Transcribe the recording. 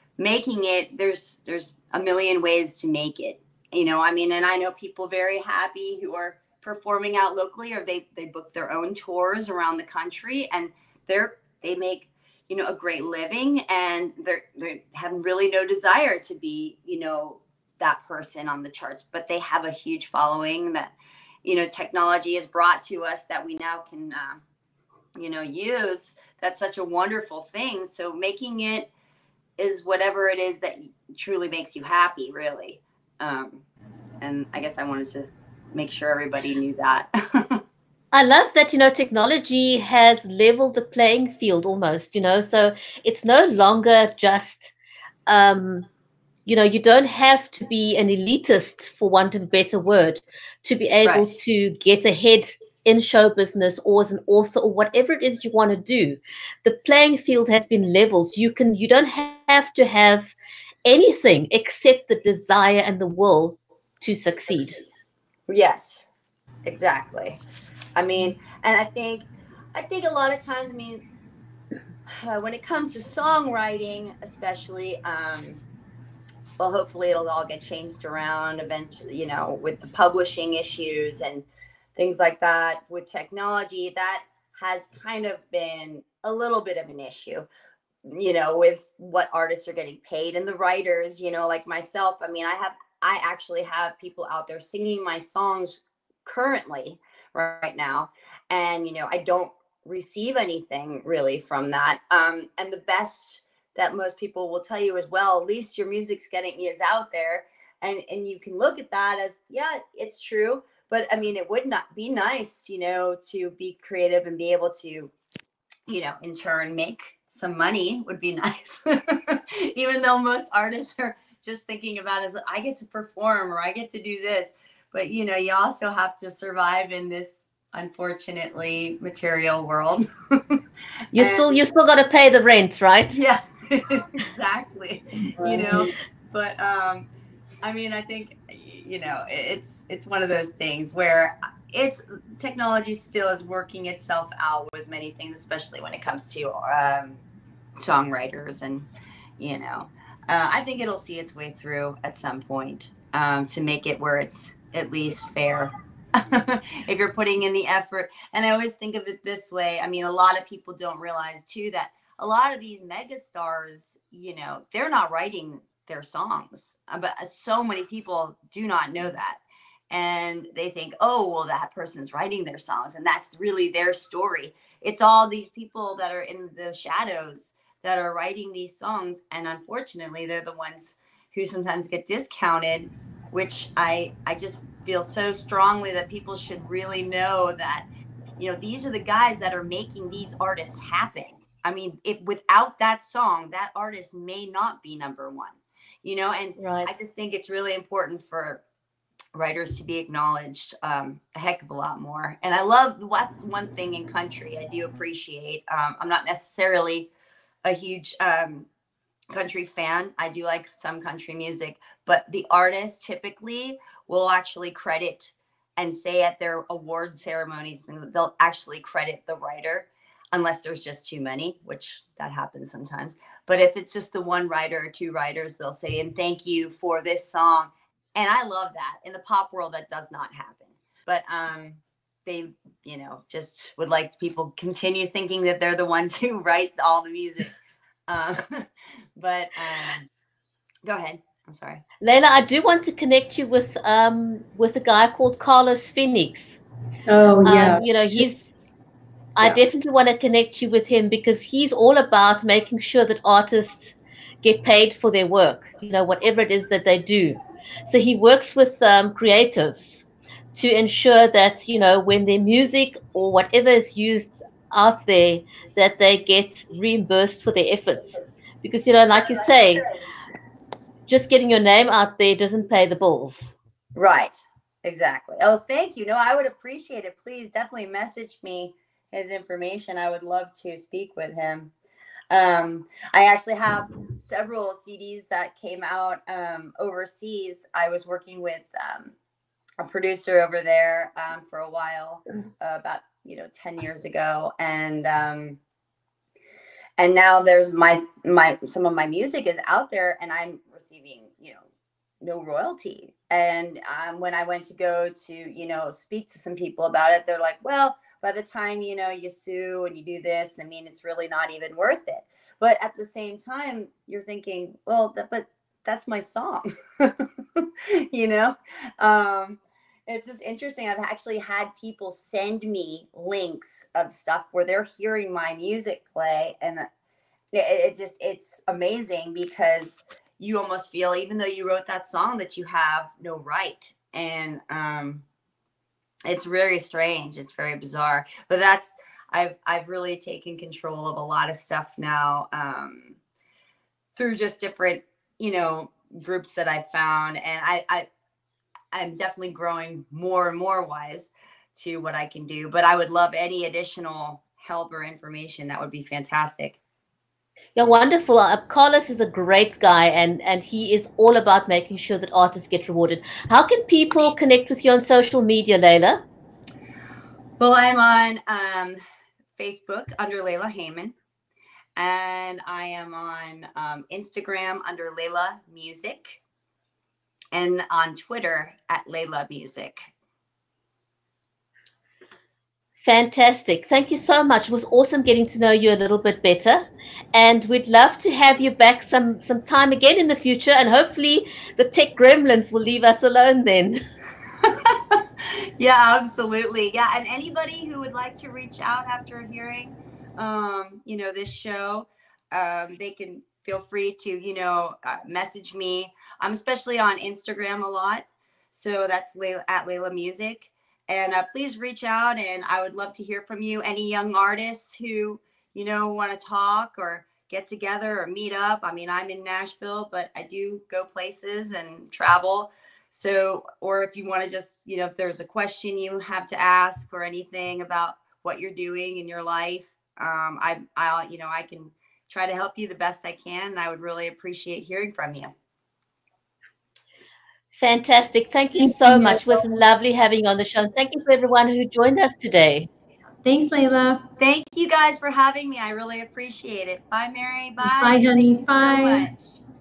making it there's there's a million ways to make it you know i mean and i know people very happy who are performing out locally or they they book their own tours around the country and they're they make you know a great living and they're they have really no desire to be you know that person on the charts but they have a huge following that you know technology has brought to us that we now can uh, you know use. That's such a wonderful thing. So making it is whatever it is that truly makes you happy really. Um, and i guess i wanted to make sure everybody knew that I love that, you know, technology has leveled the playing field almost, you know, so it's no longer just, um, you know, you don't have to be an elitist, for want of a better word, to be able right. to get ahead in show business or as an author or whatever it is you want to do. The playing field has been leveled. You can, you don't have to have anything except the desire and the will to succeed. Yes, exactly. I mean, and I think, I think a lot of times, I mean, uh, when it comes to songwriting, especially, um, well, hopefully it'll all get changed around eventually, you know, with the publishing issues and things like that with technology. That has kind of been a little bit of an issue, you know, with what artists are getting paid and the writers, you know, like myself. I mean, I have, I actually have people out there singing my songs currently right now and you know i don't receive anything really from that um, and the best that most people will tell you as well at least your music's getting is out there and and you can look at that as yeah it's true but i mean it would not be nice you know to be creative and be able to you know in turn make some money would be nice even though most artists are just thinking about as i get to perform or i get to do this but you know you also have to survive in this unfortunately material world. You still you still got to pay the rent right? Yeah exactly you know but um i mean i think you know it's it's one of those things where it's technology still is working itself out with many things especially when it comes to um songwriters and you know uh, i think it'll see its way through at some point um, to make it where it's at least fair if you're putting in the effort. And I always think of it this way. I mean, a lot of people don't realize too that a lot of these mega stars, you know, they're not writing their songs, uh, but uh, so many people do not know that. And they think, oh, well, that person's writing their songs, and that's really their story. It's all these people that are in the shadows that are writing these songs. And unfortunately, they're the ones who sometimes get discounted which I I just feel so strongly that people should really know that you know these are the guys that are making these artists happen. I mean, if without that song, that artist may not be number one. You know, and right. I just think it's really important for writers to be acknowledged um, a heck of a lot more. And I love what's one thing in country I do appreciate. Um, I'm not necessarily a huge um, country fan. I do like some country music, but the artist typically will actually credit and say at their award ceremonies, they'll actually credit the writer unless there's just too many, which that happens sometimes. But if it's just the one writer or two writers, they'll say, and thank you for this song. And I love that. In the pop world, that does not happen. But um, they, you know, just would like people continue thinking that they're the ones who write all the music. Uh, but um, go ahead. I'm sorry. Leilah, I do want to connect you with um with a guy called Carlos Phoenix. Oh yeah. Um, you know, he's I definitely want to connect you with him because he's all about making sure that artists get paid for their work, you know, whatever it is that they do. So he works with um, creatives to ensure that, you know, when their music or whatever is used out there, that they get reimbursed for their efforts. Because, you know, like you say, just getting your name out there doesn't pay the bills. Right. Exactly. Oh, thank you. No, I would appreciate it. Please definitely message me his information. I would love to speak with him. Um, I actually have several CDs that came out um, overseas. I was working with um, a producer over there um, for a while, uh, about you know ten years ago, and um, and now there's my my some of my music is out there, and I'm receiving you know no royalty. And um, when I went to go to you know speak to some people about it, they're like, well by the time you know you sue and you do this i mean it's really not even worth it but at the same time you're thinking well that, but that's my song you know um it's just interesting i've actually had people send me links of stuff where they're hearing my music play and it, it just it's amazing because you almost feel even though you wrote that song that you have no right. And um it's very strange it's very bizarre. But that's i've i've really taken control of a lot of stuff now um through just different you know groups that i found. And i i i'm definitely growing more and more wise to what i can do but i would love any additional help or information that would be fantastic yeah, wonderful. Uh, Carlos is a great guy, and and he is all about making sure that artists get rewarded. How can people connect with you on social media, Leilah? Well, I'm on um, Facebook under Leilah Hayman, and I am on um, Instagram under Leilah Music, and on Twitter at Leilah Music. Fantastic. Thank you so much. It was awesome getting to know you a little bit better. And we'd love to have you back some some time again in the future and hopefully the tech gremlins will leave us alone then. yeah, absolutely. Yeah, and anybody who would like to reach out after hearing um, you know, this show, um, they can feel free to, you know, uh, message me. I'm especially on Instagram a lot. So that's Leilah, at Leilah Music and uh, please reach out and i would love to hear from you any young artists who you know want to talk or get together or meet up i mean i'm in nashville but i do go places and travel so or if you want to just you know if there's a question you have to ask or anything about what you're doing in your life um, i i'll you know i can try to help you the best i can and i would really appreciate hearing from you Fantastic. Thank you so much. It was lovely having you on the show. And thank you for everyone who joined us today. Thanks, Leilah. Thank you guys for having me. I really appreciate it. Bye, Mary. Bye. Bye, honey. Bye. So